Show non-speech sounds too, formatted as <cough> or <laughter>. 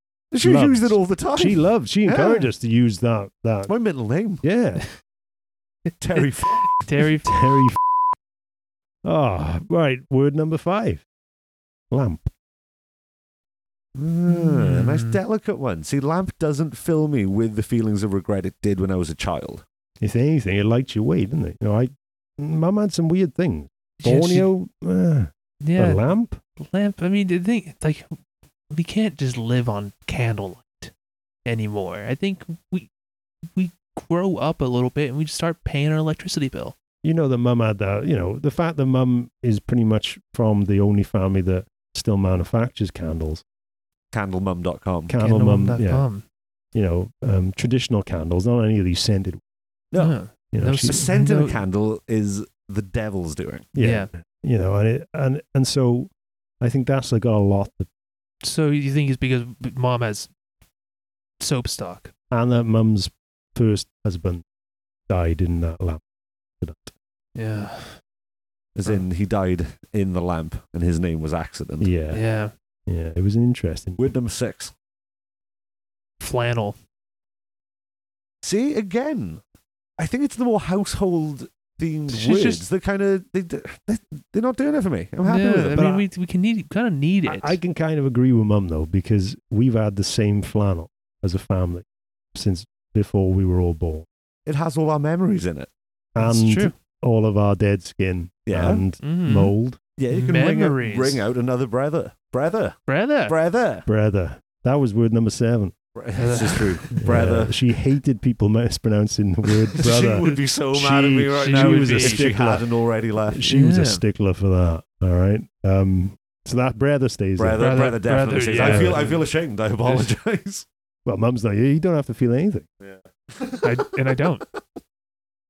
She Loves. used it all the time. she loves. She Yeah. encouraged us to use that that. It's my middle name. Yeah. Terry. F- <laughs> Terry Terry. F- oh, right. Word number five. Lamp. Mm, a nice Mm. delicate one. See, lamp doesn't fill me with the feelings of regret it did when I was a child. If anything, it liked your weight, didn't it? You know, I mum had some weird things. Yeah, she- Borneo, uh, Yeah, a lamp. lamp. I mean, the thing like we can't just live on candlelight anymore. I think we we grow up a little bit and we just start paying our electricity bill. You know that mum had that. You know the fact that mum is pretty much from the only family that still manufactures candles. Candlemum.com. Candle mum, um, yeah. Candlemum.com. You know, um, traditional candles, not any of these scented. No. Huh. You know, No she- a scent in a No. candle is the devil's doing. yeah, You know, and it, and and so I think that's like got a lot. That, So you think it's because mom has soap stock? and that mum's first husband died in that lamp. Yeah. As in, he died in the lamp and his name was accident. Yeah, yeah. Yeah. It was an interesting. Word number six. Flannel. See, again, I think it's the more household themed She's words. just- They're kind of, Uh, they, d- they- they're not doing it for me. I'm happy yeah, with it. I but mean, I- we we can need kind of need I, it. I can kind of agree with mum though because we've had the same flannel as a family since before we were all born, It has all our memories in it. That's and true. all of our dead skin Yeah. and Mhm. mold, Yeah, you can ring out, Memories. ring out another brother. Brother. <laughs> brother. Brother. brother. That was word number seven. Br- This is true. Brother. Yeah, she hated people <laughs> mispronouncing the word <laughs> She brother. would be so mad at me She- right she now would if be. she Stickler. hadn't already left. she was Yeah. a stickler for that. All right. Um, so that brother stays there. Brother, brother, Brother, definitely. brother, says, yeah. I feel, I feel ashamed. I apologize. Well, mum's not. You don't have to feel anything. I, and I don't.